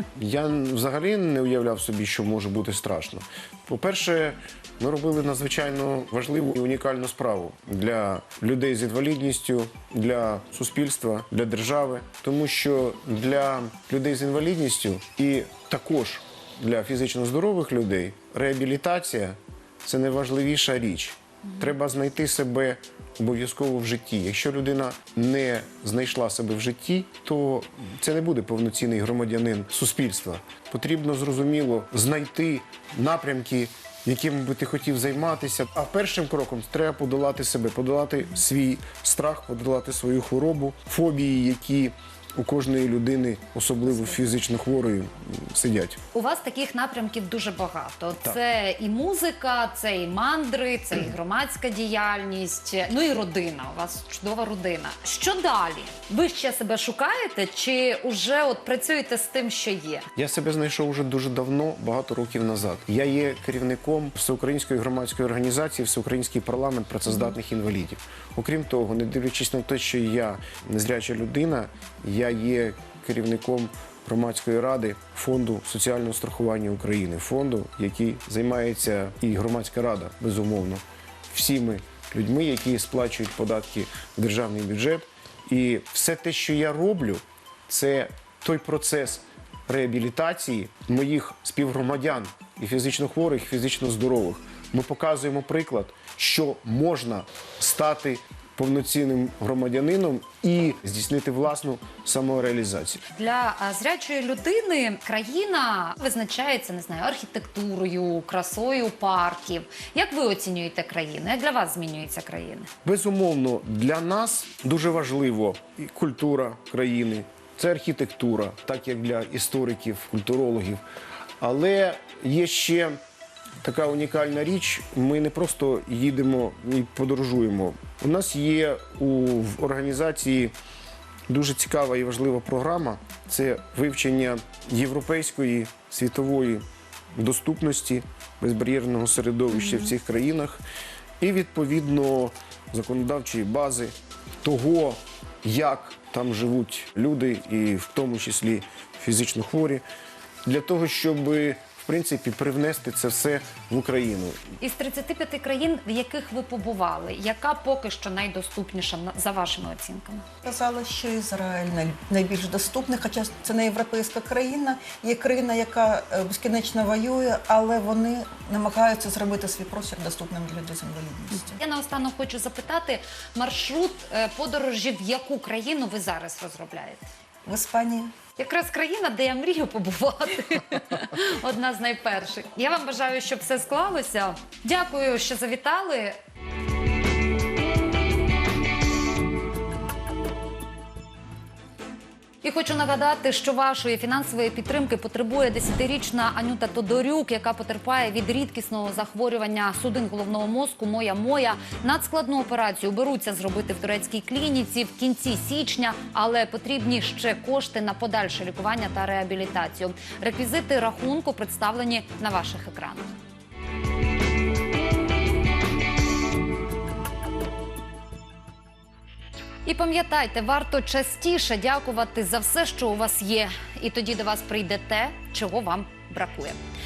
Я взагалі не уявляв собі, що може бути страшно. По-перше, ми робили надзвичайно важливу і унікальну справу для людей з інвалідністю, для суспільства, для держави, тому що для людей з інвалідністю і також для фізично здорових людей реабілітація це найважливіша річ. Треба знайти себе обов'язково в житті. Якщо людина не знайшла себе в житті, то це не буде повноцінний громадянин суспільства. Потрібно зрозуміло знайти напрямки, якими би ти хотів займатися. А першим кроком треба подолати себе, подолати свій страх, подолати свою хворобу, фобії, які у кожної людини, особливо фізично хворої, сидять. У вас таких напрямків дуже багато. Це і музика, це і мандри, це і громадська діяльність, ну і родина. У вас чудова родина. Що далі? Ви ще себе шукаєте, чи вже от працюєте з тим, що є? Я себе знайшов уже дуже давно, багато років назад. Я є керівником всеукраїнської громадської організації Всеукраїнський парламент працездатних інвалідів. Окрім того, не дивлячись на те, що я незряча людина, я є керівником громадської ради фонду соціального страхування України, фонду, який займається і громадська рада, безумовно, всіми людьми, які сплачують податки в державний бюджет. І все те, що я роблю, це той процес реабілітації моїх співгромадян і фізично хворих, і фізично здорових. Ми показуємо приклад, що можна стати повноцінним громадянином і здійснити власну самореалізацію. Для зрячої людини країна визначається, не знаю, архітектурою, красою парків. Як ви оцінюєте країну? Як для вас змінюється країна? Безумовно, для нас дуже важливо і культура країни, це архітектура, так як для істориків, культурологів. Але є ще така унікальна річ: ми не просто їдемо і подорожуємо. У нас є у в організації дуже цікава і важлива програма. Це вивчення європейської світової доступності безбар'єрного середовища в цих країнах. І відповідно законодавчої бази того, як там живуть люди, і в тому числі фізично хворі, для того, щоб в принципі привнести це все в Україну. Із 35 країн, в яких ви побували, яка поки що найдоступніша за вашими оцінками? Казала, що Ізраїль найбільш доступний, хоча це не європейська країна, є країна, яка е, безкінечно воює, але вони намагаються зробити свій простір доступним для людей з інвалідністю. Я наостанок хочу запитати маршрут е, подорожі, в яку країну ви зараз розробляєте? В Іспанії Якраз країна, де я мрію побувати. Одна з найперших. Я вам бажаю, щоб все склалося. Дякую, що завітали. І хочу нагадати, що вашої фінансової підтримки потребує десятирічна Анюта Тодорюк, яка потерпає від рідкісного захворювання судин головного мозку. Моя моя надскладну операцію беруться зробити в турецькій клініці в кінці січня, але потрібні ще кошти на подальше лікування та реабілітацію. Реквізити рахунку представлені на ваших екранах. І пам'ятайте, варто частіше дякувати за все, що у вас є, і тоді до вас прийде те, чого вам бракує.